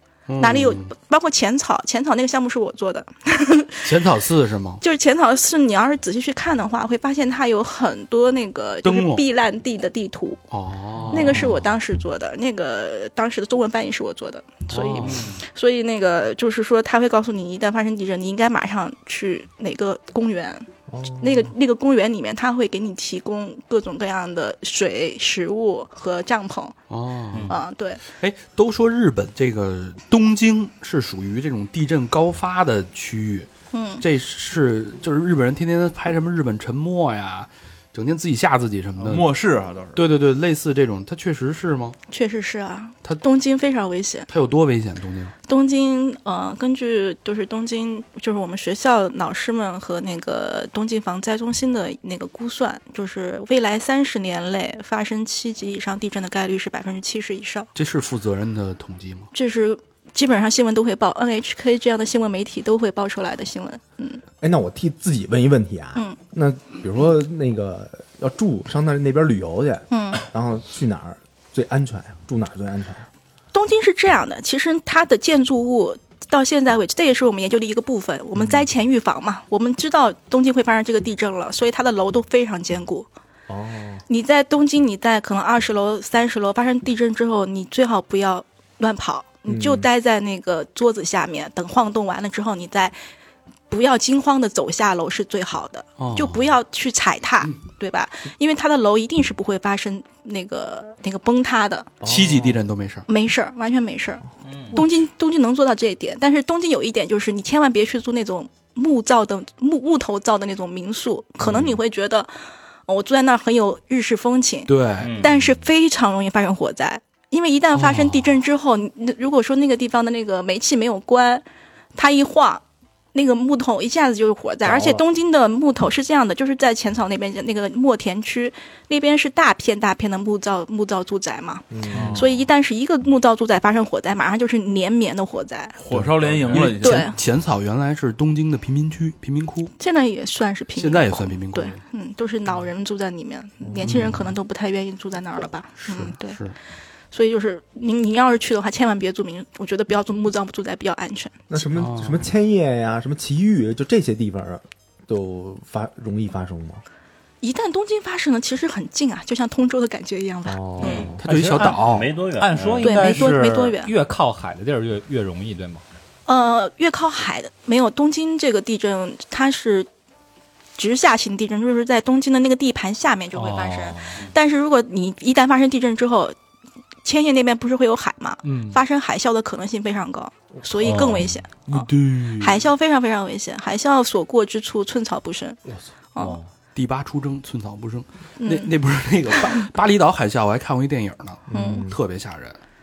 嗯哪里有，包括浅草，浅草那个项目是我做的，浅草寺是吗？就是浅草寺，你要是仔细去看的话，会发现它有很多那个就是灯笼避难地的地图，哦，那个是我当时做的，那个当时的中文翻译是我做的，所哦以、嗯所以那个就是说，他会告诉你，一旦发生地震，你应该马上去哪个公园。哦那个那个公园里面，他会给你提供各种各样的水、食物和帐篷。哦，啊，对，哎，都说日本这个东京是属于这种地震高发的区域，嗯，这是就是日本人天天拍什么日本沉没呀，整天自己吓自己什么的。末世啊，都是。对对对，类似这种，它确实是吗？确实是啊，它东京非常危险。它有多危险？东京东京，呃，根据就是东京，就是我们学校老师们和那个东京防灾中心的那个估算，就是未来三十年内发生七级以上地震的概率是百分之七十以上，这是负责任的统计吗？这是基本上新闻都会报，NHK 这样的新闻媒体都会报出来的新闻。嗯，哎，那我替自己问一问题啊，嗯，那比如说那个要住上那那边旅游去，嗯，然后去哪儿最安全呀？住哪儿最安全呀？东京是这样的，其实它的建筑物到现在为止，这也是我们研究的一个部嗯分。我们灾前预防嘛，我们知道东京会发生这个地震了，所以它的楼都非常坚固。哦，你在东京，你在可能二十楼、三十楼发生地震之后，你最好不要乱跑，你就嗯待在那个桌子下面，等晃动完了之后，你再不要惊慌的走下楼是最好的，哦就不要去踩踏，嗯对吧？因为它的楼一定是不会发生那个那个崩塌的，七级地震都没事儿。没事儿，完全没事儿。东京东京能做到这一点，但是东京有一点就是，你千万别去住那种木造的木木头造的那种民宿，可能你会觉得、哦我住在那儿很有日式风情，对，但是非常容易发生火灾，因为一旦发生地震之后，你那如果说那个地方的那个煤气没有关，它一晃。那个木头一下子就是火灾，而且东京的木头是这样的，就是在浅草那边那个墨田区那边是大片大片的木造木造住宅嘛，嗯嗯啊所以一旦是一个木造住宅发生火灾，马上就是连绵的火灾。火烧连营因了，为呃已经。浅浅草原来是东京的贫民区、贫民窟，现在也算是贫民窟，现在也算贫民窟对。，嗯，都是老人住在里面，年轻人可能都不太愿意住在那儿了吧？嗯，对。是所以就是您您要是去的话，千万别住民，我觉得不要住木造住宅比较安全。那什么、哦什么千叶呀，什么埼玉，就这些地方都发容易发生吗？一旦东京发生了，其实很近啊，就像通州的感觉一样吧。哦，嗯它就一哎小岛，没多远。按说嗯应该对没多是没多远越靠海的地儿越越容易，对吗？呃，越靠海的没有东京这个地震，它是直下型地震，就是在东京的那个地盘下面就会发生。哦但是如果你一旦发生地震之后，千叶那边不是会有海吗？嗯，哦发生海啸的可能性非常高，所以更危险。啊嗯对，海啸非常非常危险，海啸所过之处寸草不生。哦第八出征，寸草不生。那嗯，那不是那个巴巴厘岛海啸，我还看过一电影呢，嗯特别吓人，